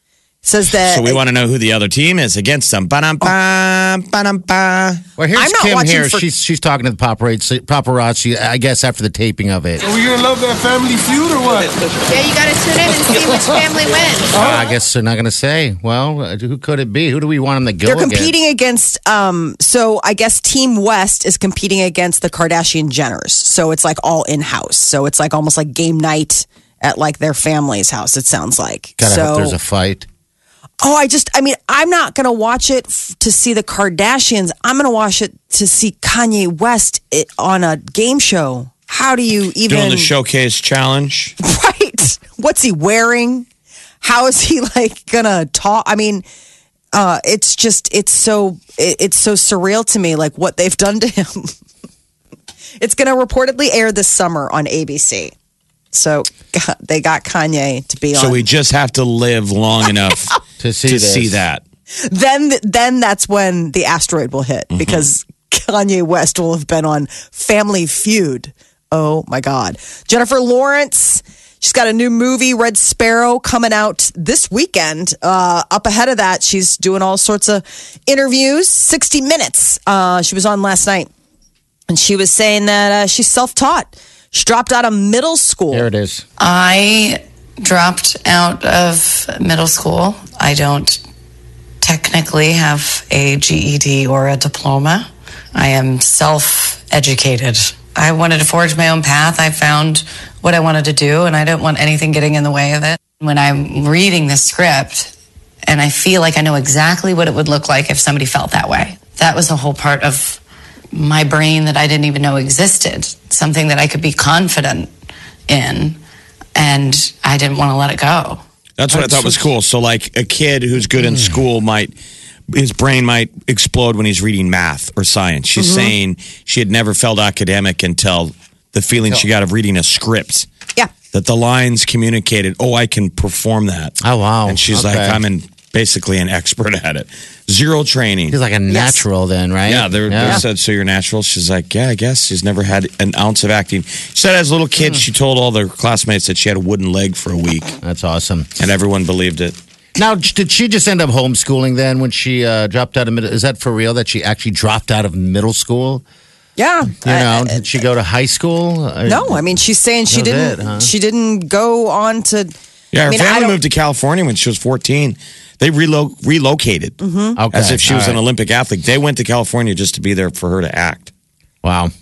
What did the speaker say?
Says that So we want to know who the other team is against them. Ba-dum-ba, ba-dum-ba. Well, here's I'm not Kim watching here. for- she's she's talking to the paparazzi, paparazzi, I guess, after the taping of it. Were you in love with that family feud or what? Yeah, you gotta tune in and see which family wins. Uh, I guess they're not going to say. Well, uh, who could it be? Who do we want them to go they're against? competing against. Um, so I guess Team West is competing against the Kardashian Jenners. So it's like all in house. So it's like almost like game night at like their family's house. It sounds like. God, I so hope there's a fight. oh, I just I mean I'm not gonna watch it f- to see the Kardashians. I'm gonna watch it to see Kanye West it, on a game show. How do you even Doing the showcase challenge. Right. What's he wearing? How is he like gonna talk? I mean, uh, it's just it's so it, it's so surreal to me, like what they've done to him. it's gonna reportedly air this summer on ABC. So God, they got Kanye to be on. So we just have to live long enough To see to this. see that. then then that's when the asteroid will hit Mm-hmm. because Kanye West will have been on Family Feud. Oh my God, Jennifer Lawrence. She's got a new movie, Red Sparrow, coming out this weekend. Uh, up ahead of that, she's doing all sorts of interviews. 60 Minutes. Uh, she was on last night, and she was saying that uh, she's self taught. She dropped out of middle school. There it is. I dropped out of middle school. I don't technically have a GED or a diploma. I am self educated. I wanted to forge my own path. I found what I wanted to do, and I don't want anything getting in the way of it. When I'm reading the script, and I feel like I know exactly what it would look like if somebody felt that way. That was a whole part of my brain that I didn't even know existed, something that I could be confident in, and I didn't want to let it go. That's what I thought was cool. So, like a kid who's good in school might, his brain might explode when he's reading math or science. She's saying she had never felt academic until the feeling she got of reading a script. Yeah. That the lines communicated, oh, I can perform that. Oh, wow. And she's like, Okay. I'm in basically an expert at it. Zero training. He's like a natural, then, right? Yeah, they're, they said so you're natural. She's like, yeah, I guess she's never had an ounce of acting. She said as a little kid, she told all their classmates that she had a wooden leg for a week, That's awesome. and everyone believed it. Now, j- did she just end up homeschooling then when she uh, dropped out of middle? Is that for real? That she actually dropped out of middle school? Yeah. You know, did she go to high school? Uh, Uh, No, I mean she's saying she That was didn't. it, huh? She didn't go on to. Yeah, her I mean, I family don't- moved to California when she was 14. They relo- relocated okay. as if she all was an Mm-hmm. right. Olympic athlete. They went to California just to be there for her to act. Wow.